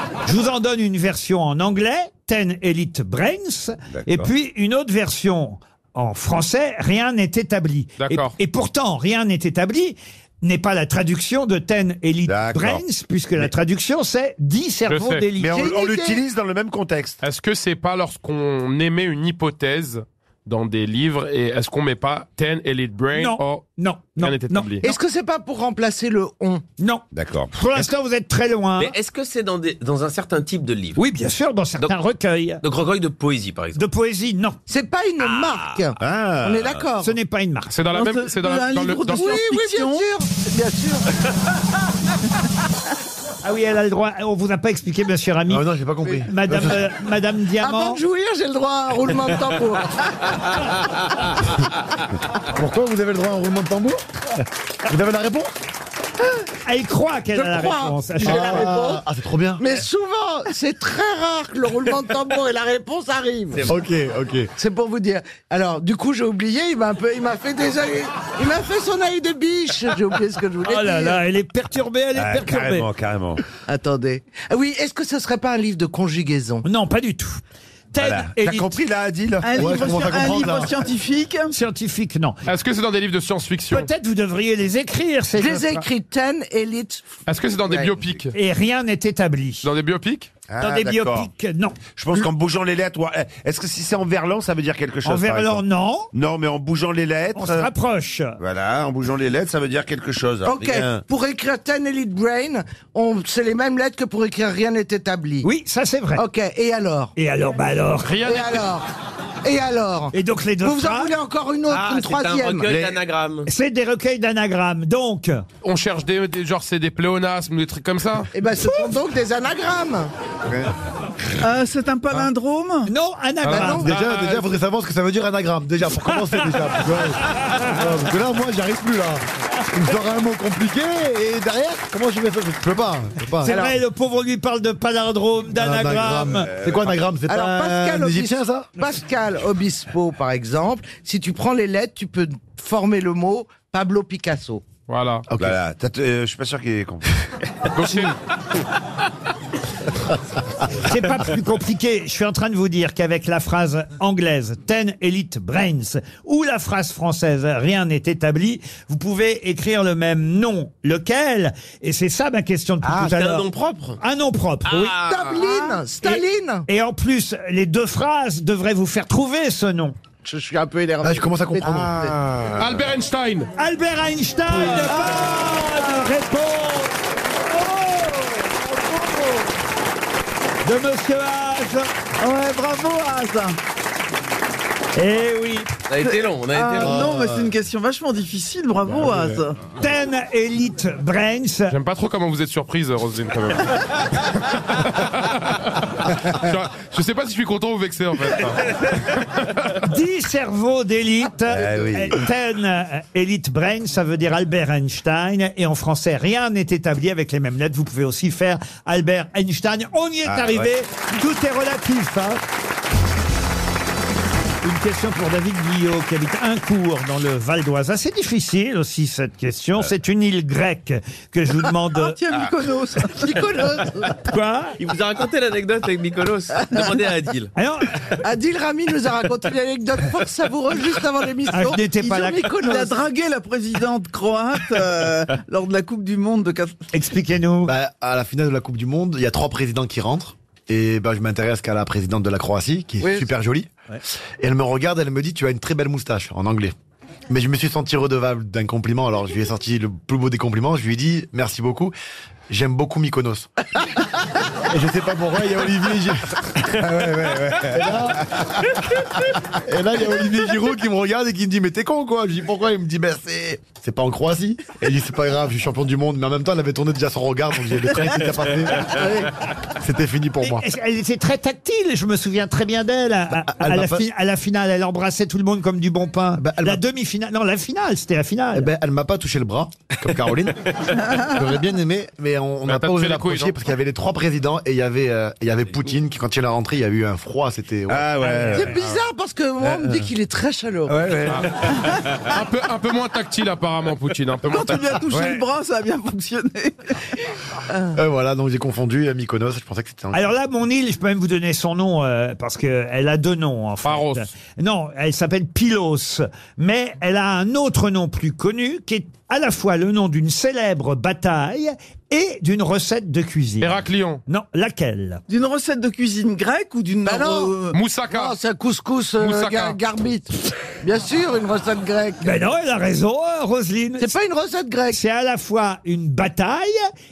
Je vous en donne une version en anglais, Ten Elite Brains, et puis une autre version en français, Rien n'est établi. Et, D'accord. et pourtant, Rien n'est établi n'est pas la traduction de Ten Elite Brains, puisque la traduction c'est 10 cerveaux d'élite. Mais on, on l'utilise dans le même contexte. Est-ce que c'est pas lorsqu'on émet une hypothèse dans des livres et est-ce qu'on met pas 10 Elite Brain Non, or non, non, rien n'est non. établi Est-ce que c'est pas pour remplacer le on Non. D'accord. Pour l'instant, vous êtes très loin. Mais est-ce que c'est dans, des- dans un certain type de livre Hein Oui, bien sûr, dans certains recueils. Donc, recueil de poésie, par exemple. Ah. De poésie, non. C'est pas une marque. On est d'accord. Ce n'est pas une marque. Ah. C'est dans la même. C'est dans, la- dans le. Dans Oui, oui, bien sûr. Bien sûr. Ah oui, elle a le droit. On vous a pas expliqué, monsieur Rami. Ah non, j'ai pas compris. Madame, euh, Madame Avant Diamant. de jouir, j'ai le droit à un roulement de tambour. Pourquoi vous avez le droit à un roulement de tambour Vous avez la réponse Elle croit qu'elle Je a la crois. réponse. à J'ai chaque la fois. réponse. Ah c'est trop bien. Mais souvent, c'est très rare que le roulement de tambour et la réponse arrivent. Ok, ok. C'est pour vous dire. Alors, du coup, j'ai oublié. Il m'a un peu, il m'a fait des yeux- Il m'a fait son œil de biche. J'ai oublié ce que je voulais Oh dire. là là, elle est perturbée, elle est Ah, perturbée. carrément, carrément. Attendez. Ah oui, est-ce que ce serait pas un livre de conjugaison Non, pas du tout. Ted Voilà. Elite. T'as compris là, Adil Un Ouais, je livre, comprends sur- pas un comprendre, livre là. scientifique. Scientifique, non. Est-ce que c'est dans des livres de science-fiction Peut-être vous devriez les écrire, ces Je choses les ai écrits Ten, Elite. Est-ce que c'est dans des Ouais. biopics Et rien n'est établi. Dans des biopics Ah, Dans des d'accord. biopics, non. Je pense qu'en bougeant les lettres, ouais. eh, est-ce que si c'est en verlan, ça veut dire quelque chose En par verlan, exemple non. Non, mais en bougeant les On lettres. se euh, rapproche. Voilà, en bougeant les lettres, ça veut dire quelque chose. Ok. Rien. Pour écrire Ten, Elite Brain, on, c'est les mêmes lettres que pour écrire Rien n'est établi. Oui, ça c'est vrai. Ok. Et alors Et alors, bah alors. Rien Et n'est. alors Et alors Et donc les deux Vous vous en phrases, voulez encore une autre, Ah, une c'est un troisième recueil d'anagrammes. c'est des recueils d'anagrammes. Donc, On cherche des, des genre c'est des pléonasmes ou des trucs comme ça. Eh ben, ce sont donc des anagrammes. Euh, c'est un palindrome. non, anagramme. Déjà, déjà, faudrait savoir ce que ça veut dire anagramme. Déjà, pour commencer, déjà. Parce que, ouais, parce que là, moi, j'arrive plus là. Il me sort un mot compliqué et derrière, comment je vais faire Je peux pas. Je peux pas. C'est vrai, le pauvre lui parle de palindrome, d'anagramme. C'est quoi anagramme C'est Alors, pas Pascal un égyptien, Obispo, ça Pascal Obispo, par exemple, si tu prends les lettres, tu peux former le mot Pablo Picasso. Voilà. Voilà, t'as- euh, je suis pas sûr qu'il ait compris. Donc c'est- C'est pas plus compliqué. Je suis en train de vous dire qu'avec la phrase anglaise Ten Elite Brains ou la phrase française Rien n'est établi, vous pouvez écrire le même nom. Lequel Et c'est ça ma question depuis tout à Ah, C'est un l'heure. nom propre Ah. Un nom propre, oui. Ah. Staline Staline Et en plus, les deux phrases devraient vous faire trouver ce nom. je, suis un peu énervé. Ah, je commence à comprendre. Ah. Albert Einstein. Albert Einstein, Ah. bonne réponse Ah. de Monsieur Haas. Ouais, bravo, Asa. Eh oui, On a été long, on a été long. Euh, non, mais c'est une question vachement difficile. Bravo, Asa. Ten Elite Brains. J'aime pas trop comment vous êtes surprise, Roselyne, quand même. je, je sais pas si je suis content ou vexé, en fait. 10 cerveaux d'élite. Eh oui. Euh, Ten euh, Elite Brain, ça veut dire Albert Einstein. Et en français, rien n'est établi avec les mêmes lettres. Vous pouvez aussi faire Albert Einstein. On y est Ah, arrivé. Tout est relatif. hein. Une question pour David Guillot qui habite un cours dans le Val d'Oise. Ah, C'est difficile aussi cette question. C'est une île grecque que je vous demande. Ah. Ah, tiens, Mykonos. Mykonos. Quoi Il vous a raconté l'anecdote avec Mykonos. Demandez à Adil. Alors, Adil Rami nous a raconté une anecdote fort savoureuse juste avant l'émission. Ah, je n'étais pas Ils ont là. mis Konos. Il a dragué la présidente croate euh, lors de la Coupe du Monde de 4... Expliquez-nous. Bah, à la finale de la Coupe du Monde, il y a trois présidents qui rentrent. Et bah, je m'intéresse qu'à la présidente de la Croatie, qui est super jolie. Et elle me regarde, elle me dit Tu as une très belle moustache, en anglais. Mais je me suis senti redevable d'un compliment. Alors je lui ai sorti le plus beau des compliments. Je lui ai dit Merci beaucoup. J'aime beaucoup Mykonos. Et je sais pas pourquoi, il y a Olivier Ah Giroud. Et là- Et là, il y a Olivier Giroud qui me regarde et qui me dit Mais t'es con quoi Je lui dis Pourquoi Il me dit Bah, c'est. C'est pas en Croatie. Et il dit C'est pas grave, je suis champion du monde. Mais en même temps, elle avait tourné déjà son regard, donc j'avais très vite à passer. C'était fini pour moi. Et- Elle était très tactile, je me souviens très bien d'elle. À, à- elle à m'a la pas- fi- à la finale, elle embrassait tout le monde comme du bon pain. la demi-finale, non, la finale, c'était la finale. ben, elle m'a pas touché le bras, comme Caroline. J'aurais bien aimé, mais on on n'a t'as pas touché osé les couilles, l'approcher non parce qu'il y avait les trois présidents et il y avait, euh, il y avait Poutine qui, quand il est rentré, il y a eu un froid. C'était. Ah ouais. C'est bizarre parce que moi, on me dit qu'il est très chaleureux. Ah. un, peu, un peu moins tactile apparemment, Poutine. Un peu moins Quand on lui a tactile. touché Ouais. le bras, ça a bien fonctionné. Euh, voilà, donc j'ai confondu euh, Mykonos. Je pensais que c'était. un- Alors là, mon île, je peux même vous donner son nom, euh, parce qu'elle a deux noms, en fait. Non, elle s'appelle Pylos, mais elle a un autre nom plus connu, qui est à la fois le nom d'une célèbre bataille et d'une recette de cuisine. Héraclion Non, laquelle D'une recette de cuisine grecque ou d'une. euh, non. Moussaka. Non, c'est un couscous euh, Moussaka. gar- garbite. Bien sûr, une recette grecque. Ben non, elle a raison, hein, Roselyne. C'est pas une recette grecque. C'est à la fois une bataille